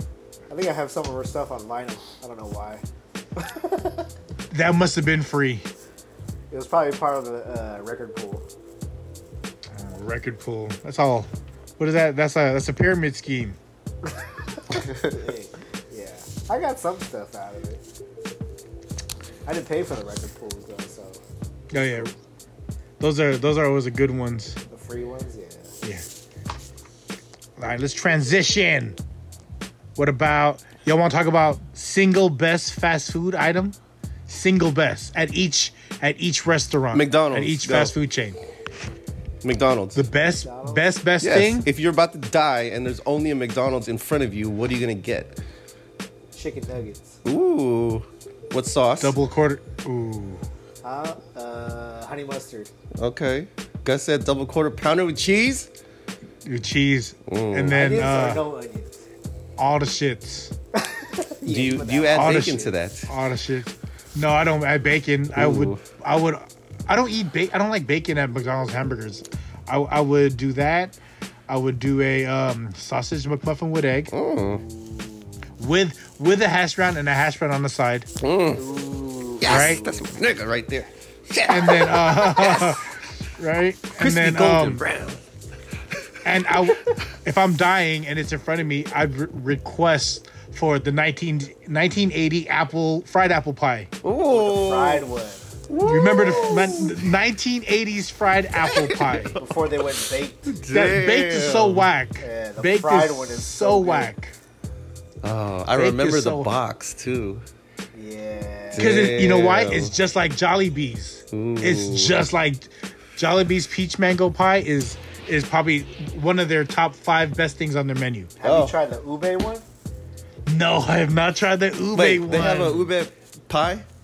I think I have some of her stuff on vinyl. I don't know why. That must have been free. It was probably part of the uh, record pool. Record pool. That's all. What is that? That's a that's a pyramid scheme. Hey, yeah, I got some stuff out of it. I didn't pay for the record pools though, so Oh yeah. Those are those are always the good ones. the free ones, yeah. Yeah. All right, let's transition. What about y'all want to talk about single best fast food item? Single best at each at each restaurant. McDonald's, At each go. fast food chain. McDonald's. The best McDonald's? best best Yes. thing? If you're about to die and there's only a McDonald's in front of you, what are you gonna get? Chicken nuggets, Ooh, what sauce? Double quarter ooh. huh? Uh, honey mustard. Okay, Gus said double quarter pounder with cheese. Your cheese. Mm. And And, then uh, uh, no onions. all the shits. do you do you add All the bacon shit. to that? All the shit. No, I don't add bacon. I would. Ooh. I would. I don't eat bacon. I don't like bacon at McDonald's hamburgers. I, I would do that. I would do a um, sausage McMuffin with egg, Oh. with with a hash brown and a hash brown on the side, Yes, Right. that's my nigga right there. and then uh, right, Crispy and then golden um, brown. and I, w- if I'm dying and it's in front of me, I'd re- request for the 19, 1980 apple fried apple pie. Ooh, Fried one Remember the f- ni- 1980s fried apple pie. before they went baked. That baked is so whack. Yeah, the baked fried is, one is so, so good. whack. Oh, I Bacon remember the so- box too. Yeah. Because you know why? Damn. It's just like Jolly Bees. It's just like Jolly Bees peach mango pie is is probably one of their top five best things on their menu. Have Oh. you tried the ube one? No, I have not tried the ube Wait, one. they have a ube pie.